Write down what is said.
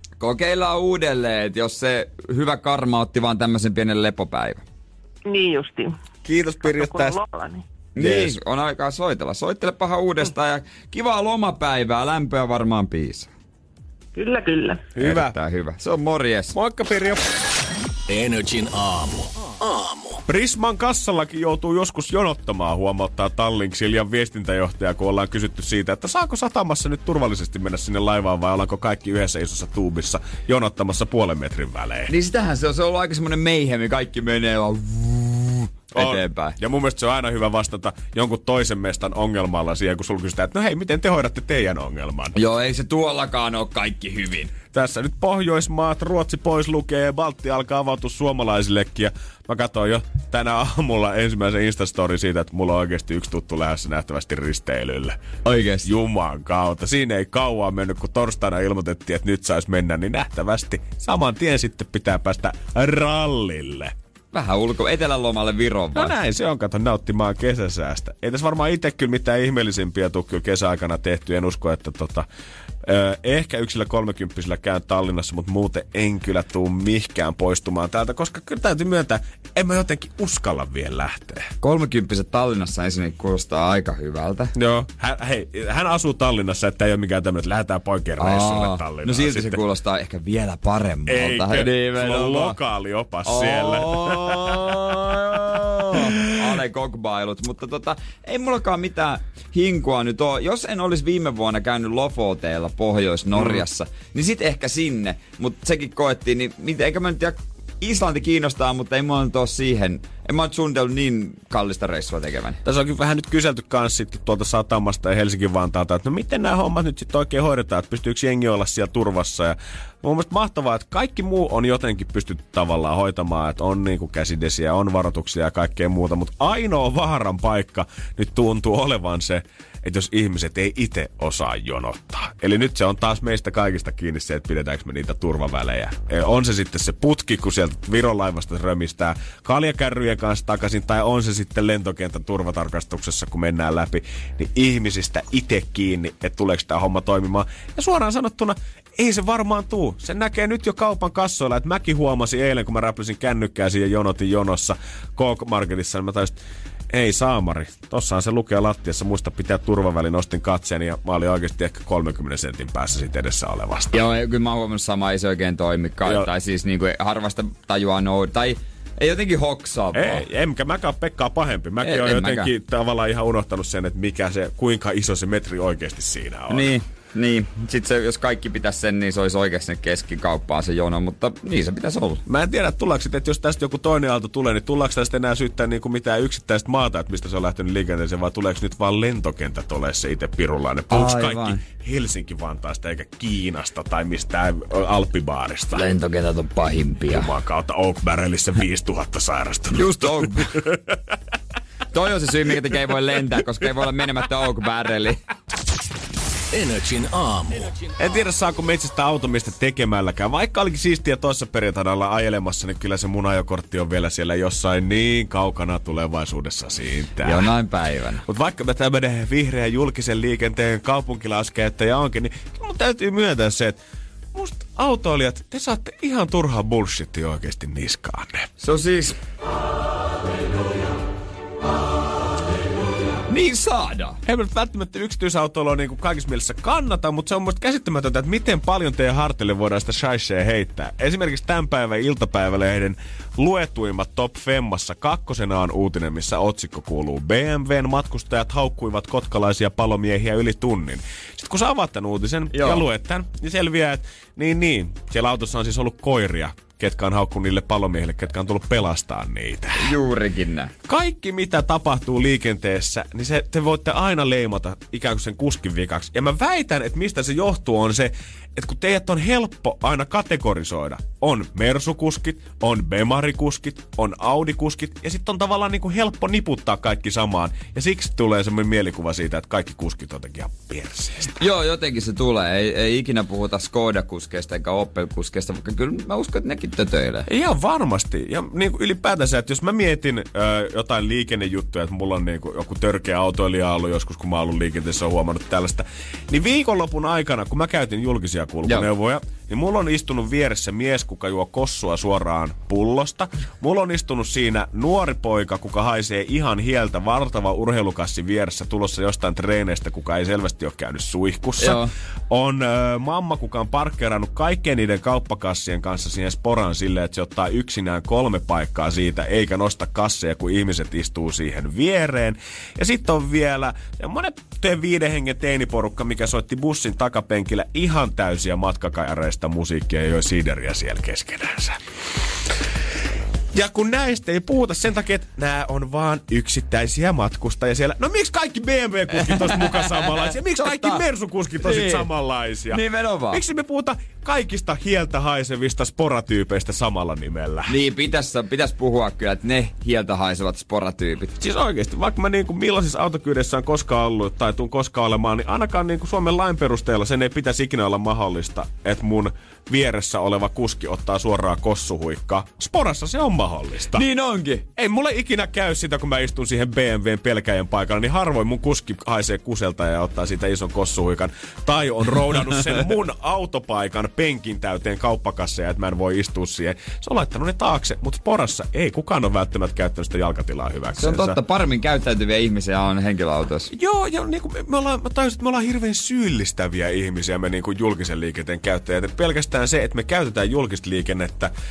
Kokeillaan uudelleen, että jos se hyvä karma otti vaan tämmöisen pienen lepopäivän. Niin justiin. Kiitos Pirjo tästä. niin. Niin, Jees. on aikaa soitella. Soittelepahan uudestaan ja kivaa lomapäivää. Lämpöä varmaan piisaa. Kyllä, kyllä. Hyvä. Erittäin hyvä. Se on morjes. Moikka Pirjo. Energin aamu. Aamu. Prisman kassallakin joutuu joskus jonottamaan, huomauttaa Tallink Siljan viestintäjohtaja, kun ollaan kysytty siitä, että saako satamassa nyt turvallisesti mennä sinne laivaan vai ollaanko kaikki yhdessä isossa tuubissa jonottamassa puolen metrin välein. Niin sitähän se on, se on ollut aika semmonen meihemi, kaikki menee vaan. Eteenpäin. Ja mun mielestä se on aina hyvä vastata jonkun toisen mestan ongelmalla siihen, kun sulla kysytään, että no hei, miten te hoidatte teidän ongelman? Joo, ei se tuollakaan ole kaikki hyvin. Tässä nyt Pohjoismaat, Ruotsi pois lukee ja Baltti alkaa avautua suomalaisillekin. Ja mä katsoin jo tänä aamulla ensimmäisen Instastory siitä, että mulla on oikeasti yksi tuttu lähdössä nähtävästi risteilylle. Oikeesti. Juman kautta. Siinä ei kauan mennyt, kun torstaina ilmoitettiin, että nyt sais mennä, niin nähtävästi saman tien sitten pitää päästä rallille. Vähän ulko, etelälomalle Viron No vai? näin se on, kato nauttimaan kesäsäästä. Ei tässä varmaan itse kyllä mitään ihmeellisimpiä tuu kyllä kesäaikana tehty. En usko, että tota, ehkä yksillä kolmekymppisillä käyn Tallinnassa, mutta muuten en kyllä tuu mihkään poistumaan täältä, koska kyllä täytyy myöntää, en mä jotenkin uskalla vielä lähteä. Kolmekymppiset Tallinnassa ensinnäkin kuulostaa aika hyvältä. Joo, hän, hei, hän asuu Tallinnassa, että ei ole mikään tämmöinen, että lähdetään poikien reissulle Aa, Tallinnaan. no silti se sitten. kuulostaa ehkä vielä paremmalta. Eikö? Sulla on Nimenomaan. lokaali opas siellä. Ale kokbailut, mutta tota, ei mullakaan mitään hinkua nyt oo. Jos en olisi viime vuonna käynyt Lofoteilla Pohjois-Norjassa, mm. niin sit ehkä sinne. Mutta sekin koettiin, niin mit, eikä mä nyt tiedä, Islanti kiinnostaa, mutta ei mulla nyt oo siihen En mä suunnitellut niin kallista reissua tekevän. Tässä onkin vähän nyt kyselty kans sitten tuolta satamasta ja Helsingin Vantaalta, että no miten nämä hommat nyt sitten oikein hoidetaan, että pystyykö jengi olla siellä turvassa. Ja mun mielestä mahtavaa, että kaikki muu on jotenkin pystytty tavallaan hoitamaan, että on niinku käsidesiä, on varoituksia ja kaikkea muuta, mutta ainoa vaaran paikka nyt tuntuu olevan se, että jos ihmiset ei itse osaa jonottaa. Eli nyt se on taas meistä kaikista kiinni se, että pidetäänkö me niitä turvavälejä. E, On se sitten se putki, kun sieltä Viron laivasta römistää kaljakärryjen kanssa takaisin, tai on se sitten lentokentän turvatarkastuksessa, kun mennään läpi, niin ihmisistä itse kiinni, että tuleeko tämä homma toimimaan. Ja suoraan sanottuna, ei se varmaan tuu. Se näkee nyt jo kaupan kassoilla, että mäkin huomasin eilen, kun mä räpläsin kännykkää siihen jonotin jonossa Coke Marketissa, niin mä taisin, ei saamari. Tossahan se lukee lattiassa. Muista pitää turvavälin. Nostin katseeni ja mä olin oikeasti ehkä 30 sentin päässä siitä edessä olevasta. Joo, kyllä mä oon huomannut sama, ei se oikein toimikaan. Joo. Tai siis niinku harvasta tajuaa noud. Tai ei jotenkin hoksaa. Ei, enkä mäkään Pekkaa pahempi. Mäkin En- olen en jotenkin mäkään. tavallaan ihan unohtanut sen, että mikä se, kuinka iso se metri oikeasti siinä on. Niin, niin. Sitten se, jos kaikki pitäisi sen, niin se olisi oikeasti keskikauppaan se jono, mutta niin se pitäisi olla. Mä en tiedä, tullaanko sitten, että jos tästä joku toinen aalto tulee, niin tullaanko tästä enää syyttää niin kuin mitään yksittäistä maata, että mistä se on lähtenyt liikenteeseen, vai tuleeko nyt vaan lentokentät ole se itse pirullainen? Puhuks Aivan. kaikki Helsinki-Vantaasta eikä Kiinasta tai mistään Alppibaarista? Lentokentät on pahimpia. Juman kautta Oak Barrelissa 5000 sairastunut. Just Oak Toi on se syy, minkä takia ei voi lentää, koska ei voi olla menemättä Oak Barreliin. Energin aamu. En tiedä saako metsästä automista tekemälläkään. Vaikka olikin siistiä tuossa perjantaina olla ajelemassa, niin kyllä se mun ajokortti on vielä siellä jossain niin kaukana tulevaisuudessa siitä. Jonain päivänä. Mutta vaikka mä tämmönen vihreä julkisen liikenteen kaupunkilauskäyttäjä onkin, niin kyllä mun täytyy myöntää se, että musta autoilijat, te saatte ihan turhaa bullshittia oikeasti niskaanne. Se on siis... Niin saadaan. Ei nyt välttämättä yksityisautoilua niin kuin kaikissa mielessä kannata, mutta se on musta käsittämätöntä, että miten paljon teidän hartille voidaan sitä shaishea heittää. Esimerkiksi tämän päivän iltapäivälehden luetuimmat top femmassa kakkosena on uutinen, missä otsikko kuuluu BMWn matkustajat haukkuivat kotkalaisia palomiehiä yli tunnin. Sitten kun sä avaat tämän uutisen Joo. ja luet tämän, niin selviää, että niin niin, siellä autossa on siis ollut koiria, ketkä on haukkunut niille palomiehille, ketkä on tullut pelastaa niitä Juurikin näin. kaikki mitä tapahtuu liikenteessä, niin se, te voitte aina leimata ikään kuin sen kuskin vikaksi. Ja mä väitän, että mistä se johtuu on se, että kun teidät on helppo aina kategorisoida. On Mersukuskit, on Bemarikuskit, on Audikuskit ja sitten on tavallaan niin kuin helppo niputtaa kaikki samaan. Ja siksi tulee semmoinen mielikuva siitä, että kaikki kuskit on jotenkin ihan perseestä. Joo, jotenkin se tulee. Ei, ei ikinä puhuta Skoda-kuskeista eikä Opel-kuskeista, vaikka kyllä mä uskon, että nekin tötöilee. Ihan varmasti. Ja niin kuin ylipäätänsä, että jos mä mietin ö, jotain liikennejuttuja, että mulla on niin kuin joku törkeä autoilija ollut joskus, kun mä oon ollut liikenteessä, huomannut tällaista. Niin viikonlopun aikana, kun mä käytin julkisia kulkuneuvoja, niin mulla on istunut vieressä mies, kuka juo kossua suoraan pullosta. Mulla on istunut siinä nuori poika, kuka haisee ihan hieltä vartava urheilukassi vieressä tulossa jostain treeneistä, kuka ei selvästi ole käynyt suihkussa. Joo. On ö, mamma, kuka on parkkeerannut kaikkien niiden kauppakassien kanssa siihen sporaan silleen, että se ottaa yksinään kolme paikkaa siitä, eikä nosta kasseja, kun ihmiset istuu siihen viereen. Ja sitten on vielä semmonen viiden hengen teiniporukka, mikä soitti bussin takapenkillä ihan täysiä matkakajareista musiikkia ja joi siideriä siellä keskenänsä. Ja kun näistä ei puhuta sen takia, että nämä on vaan yksittäisiä matkustajia siellä. No miksi kaikki BMW-kuskit olisi mukaan samanlaisia? Miksi Totta. kaikki Mersukuskit olisi Niin. samanlaisia? Nimenomaan. Miksi me puhuta kaikista hieltä haisevista sporatyypeistä samalla nimellä? Niin, pitäis, pitäis puhua kyllä, että ne hieltä haisevat sporatyypit. Siis oikeesti, vaikka mä niinku millaisissa autokyydessä on koskaan ollut tai tuun koskaan olemaan, niin ainakaan niinku Suomen lain perusteella sen ei pitäisi ikinä olla mahdollista, että mun vieressä oleva kuski ottaa suoraan kossuhuikkaa. Sporassa se on mahdollista. Niin onkin. Ei mulle ikinä käy sitä, kun mä istun siihen BMWn pelkäjän paikalla, niin harvoin mun kuski haisee kuselta ja ottaa siitä ison kossuhuikan. Tai on roudannut sen mun autopaikan penkin täyteen kauppakasseja, että mä en voi istua siihen. Se on laittanut ne taakse, mutta sporassa ei kukaan ole välttämättä käyttänyt sitä jalkatilaa hyväksi. Se on totta, paremmin käyttäytyviä ihmisiä on henkilöautoissa. Joo, ja niin kuin me, me, ollaan, mä tajusin, että me ollaan hirveän syyllistäviä ihmisiä, me niin kuin julkisen liikenteen käyttäjät. Et pelkästään se, että me käytetään julkista liikennettä,